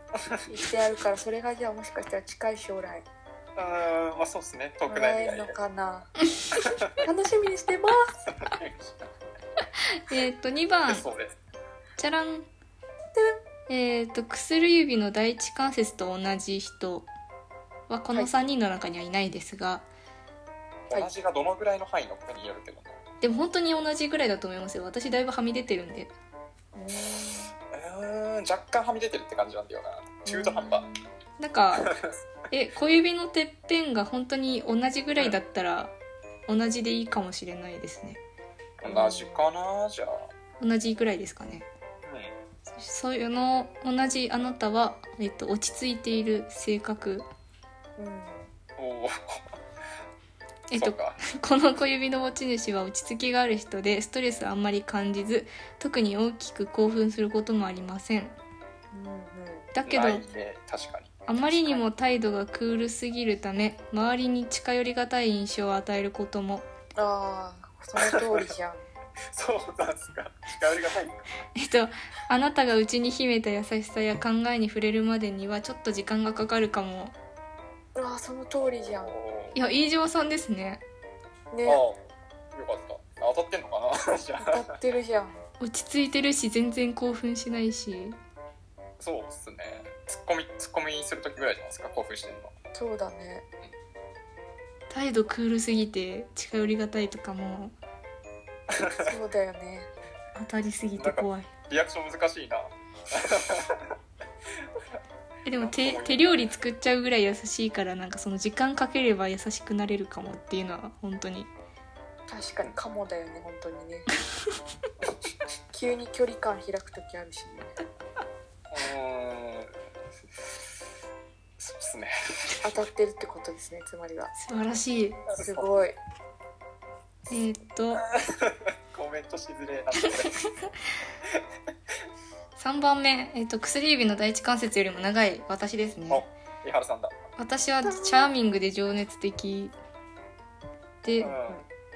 言ってあるから、それがじゃあ、もしかしたら近い将来。うーんまあそうですね遠もくらなえいる未の来でかな 楽しみにしてますう、えっと2番そうですチャランえっと薬指の第一関節と同じ人はこの3人の中にはいないですが、はい同じがどのぐらいの範囲のことによるけどねでも本当に同じぐらいだと思いますよ私だいぶはみ出てるんでうーん若干はみ出てるって感じなんだよな 中途半端なんかえ小指のてっぺんが本当に同じぐらいだったら同じでいいかもしれないですね同じかなじゃあ同じぐらいですかねうそそういうの同じあなたは、えっと、落ち着いている性格うんんおおえっそとうかこの小指の持ち主は落ち着きがある人でストレスあんまり感じず特に大きく興奮することもありませんうんうんだけどないね確かにあまりにも態度がクールすぎるため周りに近寄りがたい印象を与えることもああその通り じゃん そうなんですか近寄りがないえっと、あなたがうちに秘めた優しさや考えに触れるまでにはちょっと時間がかかるかも。ああその通りじゃんおいや、飯島さんですね。ーあねあよかった当たってんのかなじゃあ当たってるじゃん落ち着いてるし、全然興奮しないし。そうっすねツッコミツッコミする時ぐらいじゃないですか興奮してるのそうだね態度クールすぎて近寄りがたいとかもそうだよね当たりすぎて怖い。リアクション難しいなえでも手手料理作っちゃうぐらい優しいからなんかその時間かければ優しくなれるかもっていうのは本当に確かにカモだよね本当に ね急に距離感開く時あるしねうーんそうっすね当たってるってことですねつまりは素晴らしいすいごいえーっとコメントしづれえなこれ3番目、えーっと薬指の第一関節よりも長い私ですねお 伊原さんだ私はチャーミングで情熱的うでん